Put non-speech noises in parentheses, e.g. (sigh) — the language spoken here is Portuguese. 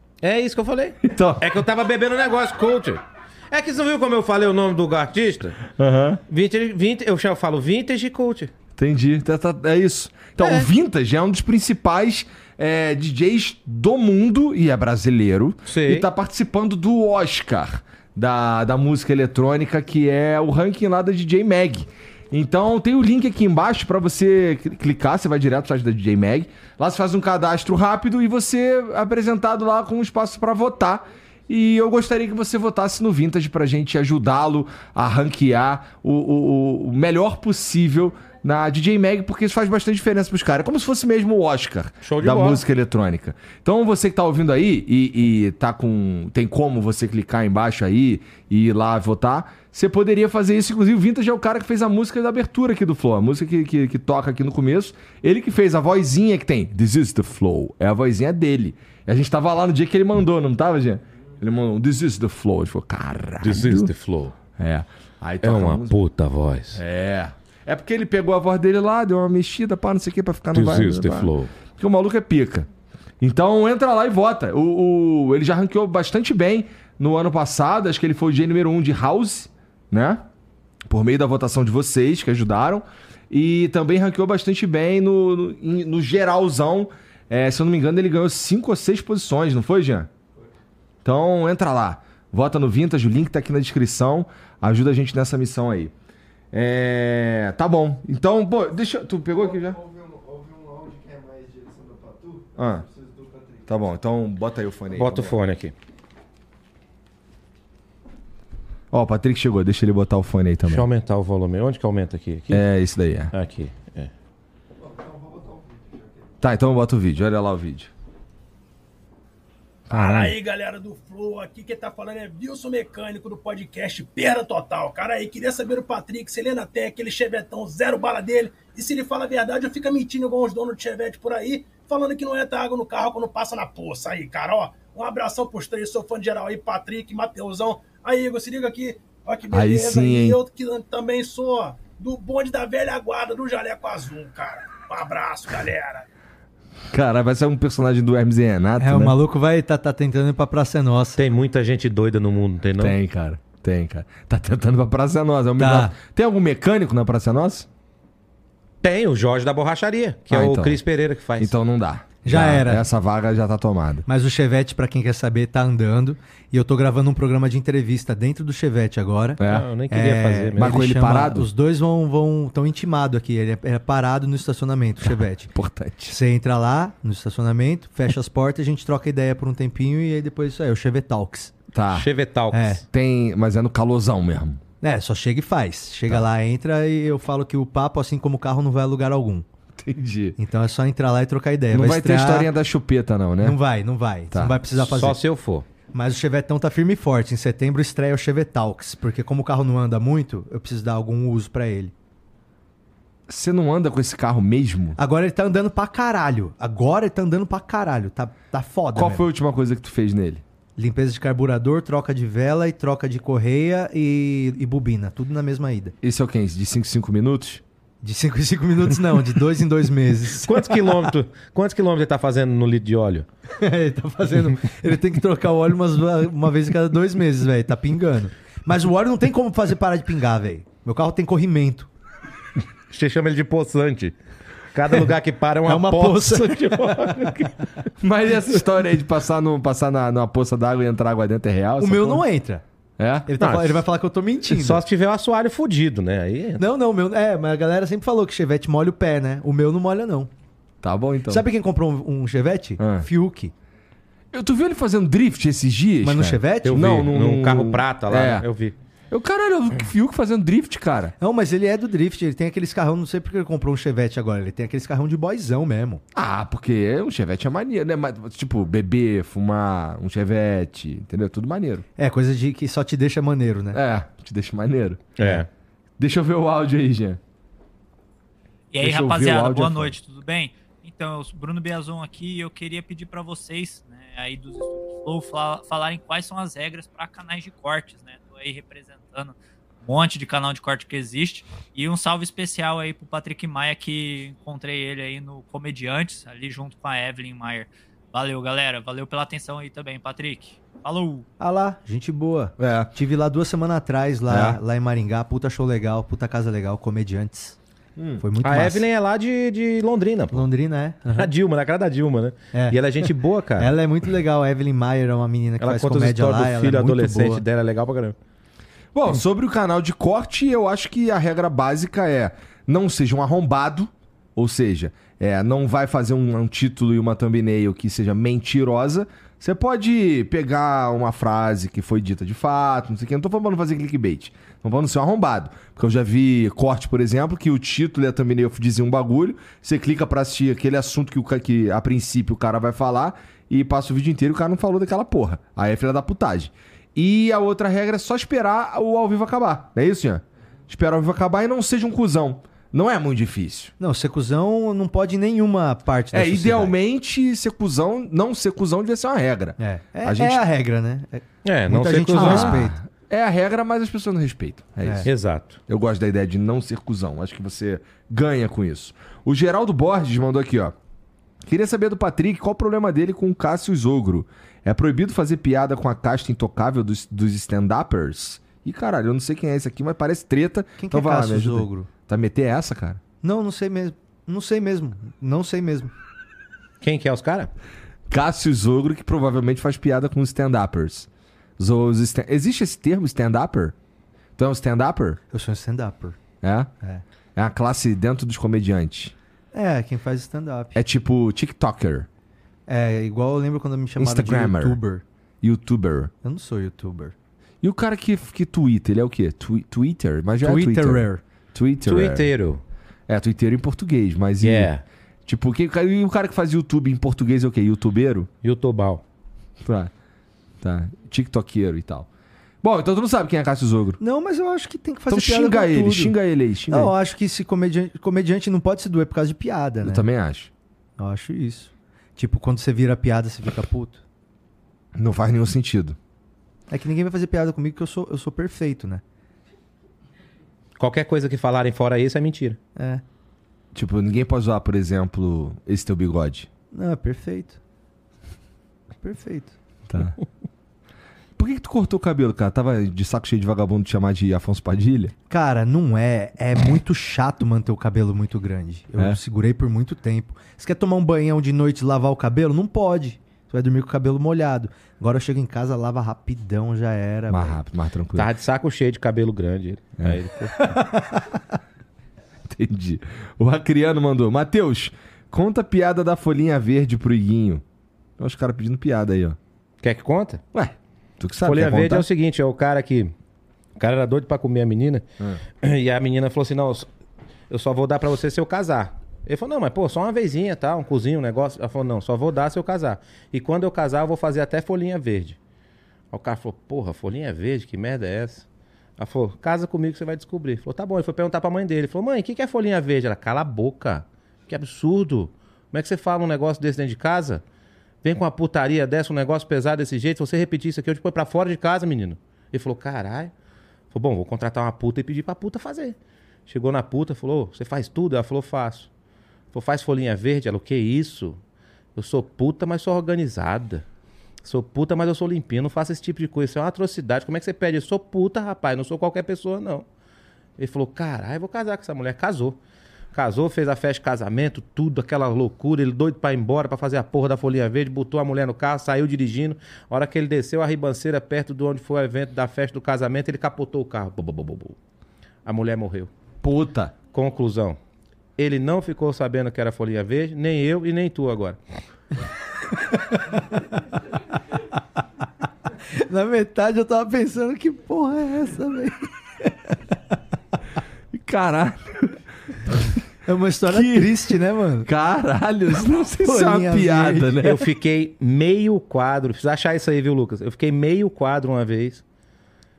É isso que eu falei. Então. É que eu tava bebendo um negócio, coach. É que você não viu como eu falei o nome do artista? Aham. Vintage, vintage, eu já falo vintage coach. Entendi. Tá- tá- é isso. Então, o Vintage é um dos principais é, DJs do mundo e é brasileiro. Sei. E tá participando do Oscar da, da música eletrônica, que é o ranking lá da DJ Mag. Então tem o link aqui embaixo pra você cl- clicar, você vai direto para da DJ Mag. Lá você faz um cadastro rápido e você é apresentado lá com um espaço pra votar. E eu gostaria que você votasse no Vintage pra gente ajudá-lo a ranquear o, o- o melhor possível na DJ Mag, porque isso faz bastante diferença pros caras. É como se fosse mesmo o Oscar Show de da bola. música eletrônica. Então você que tá ouvindo aí e, e tá com. Tem como você clicar aí embaixo aí e ir lá votar. Você poderia fazer isso, inclusive o Vintage é o cara que fez a música da abertura aqui do Flow, a música que, que, que toca aqui no começo. Ele que fez a vozinha que tem This is the Flow, é a vozinha dele. A gente tava lá no dia que ele mandou, não tava, Jean? Ele mandou um This is the flow. Ele falou, caralho. flow. É. Aí toca a música. puta voz. É. É porque ele pegou a voz dele lá, deu uma mexida, pá, não sei o que, pra ficar no This vibe. is the pá. flow. Porque o maluco é pica. Então entra lá e vota. O, o- ele já ranqueou bastante bem no ano passado. Acho que ele foi o G número 1 um de House, né? Por meio da votação de vocês que ajudaram. E também ranqueou bastante bem no, no, em- no geralzão É, se eu não me engano, ele ganhou cinco ou seis posições, não foi, Jean? Então entra lá, vota no Vintage, o link tá aqui na descrição, ajuda a gente nessa missão aí. É, tá bom. Então, pô, deixa, eu- tu pegou aqui já? Houve um, houve um áudio que é mais direção da Patu, Ah, preciso do Patrick. tá bom. Então bota aí o fone aí. Bota o fone aqui. Ó, o Patrick chegou, deixa ele botar o fone aí também. Deixa eu aumentar o volume. Onde que aumenta aqui? Aqui? É, isso daí é. Aqui. É. Tá, então eu boto o vídeo, olha lá o vídeo. Fala aí, galera do Flow. Aqui quem tá falando é Wilson Mecânico do podcast Perda Total. Cara aí, queria saber o Patrick se ele ainda tem aquele chevetão zero bala dele e se ele fala a verdade ou fica mentindo igual os donos de chevette por aí, falando que não entra água no carro quando passa na poça. Aí, cara, ó, um abração pros três, sou fã de geral aí, Patrick, Mateusão. Aí, Igor, se liga aqui. Ó que Aí beleza. sim, E hein? eu que também sou do bonde da velha guarda do Jaleco Azul, cara. Um abraço, galera. Cara, vai ser um personagem do Hermes e Renato, É, o né? maluco vai tá, tá tentando ir pra Praça Nossa. Tem muita gente doida no mundo, não tem não? Tem, cara. Tem, cara. Tá tentando pra Praça Nossa. é um Tá. menino- Tem algum mecânico na Praça Nossa? Tem o Jorge da Borracharia, que Ah, é o então. Cris Pereira que faz. Então não dá. Já era. Essa vaga já tá tomada. Mas o Chevette, pra quem quer saber, tá andando. E eu tô gravando um programa de entrevista dentro do Chevette agora. É. Ah, eu nem queria É, fazer mesmo. mas- com ele parado? Os dois vão vão tão intimado aqui. Ele é, é parado no estacionamento, o Chevette. Importante. Você entra lá no estacionamento, fecha as portas, a gente troca ideia por um tempinho e aí depois isso aí, é o Chevetalks. Tá. Chevetalks. É. Tem, mas é no calorzão mesmo. É, só chega e faz. Chega Tá. lá, entra e eu falo que o papo, assim como o carro, não vai a lugar algum. Entendi. Então é só entrar lá e trocar ideia. Não vai ter a É, estrear- historinha da chupeta, não, né? Não vai, não vai. Tá. Não vai precisar fazer. Só se eu for. Mas o Chevetão tá firme e forte. Em setembro estreia o Chevetalks, porque como o carro não anda muito, eu preciso dar algum uso pra ele. Você não anda com esse carro mesmo? Agora ele tá andando pra caralho. Agora ele tá andando pra caralho. Tá, tá foda, Qual velho. foi a última coisa que tu fez nele? Limpeza de carburador, troca de vela e troca de correia e, e bobina. Tudo na mesma ida. Esse é o quê? De 5 em 5 minutos? De 5 em 5 minutos não, de 2 em 2 meses. (laughs) Quantos (laughs) quilômetros quantos quilômetros ele tá fazendo no litro de óleo? ele tá fazendo... Ele tem que trocar o óleo umas, uma vez a cada dois meses, velho. Tá pingando. Mas o óleo não tem como fazer parar de pingar, velho. Meu carro tem corrimento. Você chama ele de poçante. Cada lugar que para é uma, É uma poça. Mas e essa história aí de passar, no, passar na, numa poça d'água e entrar água dentro é real? O meu não entra. É? Ele, tá Não, fal- ele vai falar que eu tô mentindo. Só se tiver o assoalho fudido, né? Aí Não, não, meu. É, mas a galera sempre falou que chevette molha o pé, né? O meu não molha, não. Tá bom, então. Sabe quem comprou um, um chevette? Ah. Fiuk. Eu, tu viu ele fazendo drift esses dias? Mas no cara? chevette? eu vi. Não, num, num- carro prata lá, né? É. eu vi. Eu, caralho, eu vi o Fiuk fazendo drift, cara. Não, mas ele é do drift. Ele tem aqueles carrão, não sei porque ele comprou um chevette agora. Ele tem aqueles carrão de boyzão mesmo. Ah, porque um chevette é maneiro, né? Mas, tipo, beber, fumar, um chevette, entendeu? Tudo maneiro. É, coisa de que só te deixa maneiro, né? É, te deixa maneiro. É. Deixa eu ver o áudio aí, Jean. E aí, Deixa eu ouvir o rapaziada, áudio boa afora. noite, tudo bem? Então, eu sou Bruno Biazon aqui e eu queria pedir para vocês, né, aí dos estúdios Flow, fala- falarem quais são as regras para canais de cortes, né? Tô aí representando um monte de canal de corte que existe. E um salve especial aí pro Patrick Maia, que encontrei ele aí no Comediantes, ali junto com a Evelyn Maier. Valeu, galera. Valeu pela atenção aí também, Patrick. Falou! Ah lá, gente boa. É. Tive lá duas semanas atrás, lá, É. lá em Maringá. Puta show legal, puta casa legal, comediantes. Foi muito A massa. Evelyn é lá de, de Londrina, pô. Londrina, é. A Dilma, na cara da Dilma, né? É. E ela é gente boa, cara. Ela, Ela é muito legal. A Evelyn Maier é uma menina que faz conta as comédia histórias lá. do ela filho é muito adolescente boa. dela, é legal pra caramba. Bom, sobre o canal de corte, eu acho que a regra básica é não seja um arrombado, ou seja, é, não vai fazer um, um título e uma thumbnail que seja mentirosa. Você pode pegar uma frase que foi dita de fato, não sei o que. Não tô falando fazer clickbait. Tô falando ser um arrombado. Porque eu já vi corte, por exemplo, que o título e a thumbnail dizem um bagulho. Você clica pra assistir aquele assunto que, o, ca- que a princípio o cara vai falar e passa o vídeo inteiro e o cara não falou daquela porra. Aí é filha da putagem. E a outra regra é só esperar o ao vivo acabar. Não é isso, Jean? Espera o ao vivo acabar e não seja um cuzão. Não é muito difícil. Não, ser cuzão não pode em nenhuma parte da é, sociedade. idealmente, ser cuzão, não ser cuzão devia ser uma regra. É, é é A a, gente- regra, né? É, É, não Muita sei gente cruzar. não Ah, respeita. É a regra, mas as pessoas não respeitam. É, isso. Exato. Eu gosto da ideia de não ser cuzão. Acho que você ganha com isso. O Geraldo Borges mandou aqui, ó. Queria saber do Patrick qual o problema dele com o Cássio Ogro. É proibido fazer piada com a casta intocável dos, dos stand-uppers? Ih, caralho, eu não sei quem é esse aqui, mas parece treta. Quem que então é vai lá, Cássio me ajuda aí. Zogro? Tá meter essa, cara? Não, não sei mesmo. Não sei mesmo. Não sei mesmo. Quem que é os caras? Cássio Zogro, que provavelmente faz piada com stand-uppers. Zo- os sta- Existe esse termo, stand-upper? Tu é um stand-upper? Eu sou um stand-upper. É? É. É uma classe dentro dos comediantes. É, quem faz stand-up. É tipo TikToker, É, igual eu lembro quando me chamaram Instagrammer. de youtuber. YouTuber. Eu não sou youtuber. E o cara que, que tweeta, ele é o quê? Twi- Twitter? Mas já é Twitter. Twitterer. Twitter. Twitter. É, Twitter em português, mas... em- Yeah. Tipo, quem- e o cara que faz YouTube em português é o quê? Youtubeiro? Youtubal. Tá. Tá. TikTokeiro e tal. Bom, então tu não sabe quem é Cássio Zogro. Não, mas eu acho que tem que fazer Então piada xinga com ele, tudo. xinga ele aí, xinga Não, eu ele. acho que esse comediante, comediante não pode se doer por causa de piada, né? Eu também acho. Eu acho isso. Tipo, quando você vira piada, você fica puto. Não faz nenhum sentido. É que ninguém vai fazer piada comigo que eu sou, eu sou perfeito, né? Qualquer coisa que falarem fora isso é mentira. É. Tipo, ninguém pode usar, por exemplo, esse teu bigode. Não, é perfeito. Perfeito. Tá. (laughs) Por que, que tu cortou o cabelo, cara? Tava de saco cheio de vagabundo te chamar de Afonso Padilha? Cara, não é. É muito chato manter o cabelo muito grande. Eu É? segurei por muito tempo. Você quer tomar um banhão de noite e lavar o cabelo? Não pode. Você vai dormir com o cabelo molhado. Agora eu chego em casa, lava rapidão, já era. mais velho. rápido, mais tranquilo. Tava de saco cheio de cabelo grande. ele. É. Aí ele ficou- Entendi. O Acriano mandou. Matheus, conta a piada da folhinha verde pro Iguinho. Olha os caras pedindo piada aí, ó. Quer que conta? Ué, tu que sabe. Folha quer Verde contar? é o seguinte, é o cara que... O cara era doido pra comer a menina. Ah. (clears throat) E a menina falou assim, não, eu só- eu só vou dar pra você se eu casar. Ele falou, não, mas pô, só uma vezinha, tá? Um cozinho, um negócio. Ela falou, não, só vou dar se eu casar. E quando eu casar, eu vou fazer até folhinha verde. Aí o cara falou, porra, folhinha verde, que merda é essa? Ela falou, casa comigo que você vai descobrir. Ele falou, tá bom. Ele foi perguntar pra mãe dele. Ele falou, mãe, o que, que é folhinha verde? Ela, cala a boca. Que absurdo. Como é que você fala um negócio desse dentro de casa? Vem com uma putaria dessa, um negócio pesado desse jeito. Se você repetir isso aqui, eu te ponho pra fora de casa, menino. Ele falou, caralho. Falou, bom, vou contratar uma puta e pedir pra puta fazer. Chegou na puta, falou, você faz tudo? Ela falou, faço. Falou, faz folhinha verde? Ela, o que é isso? Eu sou puta, mas sou organizada. Sou puta, mas eu sou limpinha. Não faço esse tipo de coisa. Isso é uma atrocidade. Como é que você pede? Eu sou puta, rapaz. Não sou qualquer pessoa, não. Ele falou, caralho, vou casar com essa mulher. Casou. Casou, fez a festa de casamento, tudo, aquela loucura. Ele doido pra ir embora, pra fazer a porra da folhinha verde. Botou a mulher no carro, saiu dirigindo. A hora que ele desceu a ribanceira perto de onde foi o evento da festa do casamento, ele capotou o carro. Bu, bu, bu, bu, bu. A mulher morreu. Puta. Conclusão. Ele não ficou sabendo que era folhinha verde, nem eu e nem tu agora. (laughs) Na metade eu tava pensando que porra é essa, velho? (laughs) Caralho. É uma história Que- triste, né, mano? Caralho, isso não sei se é Folhinha uma piada, verde. né? Eu fiquei meio quadro. Precisa achar isso aí, viu, Lucas? Eu fiquei meio quadro uma vez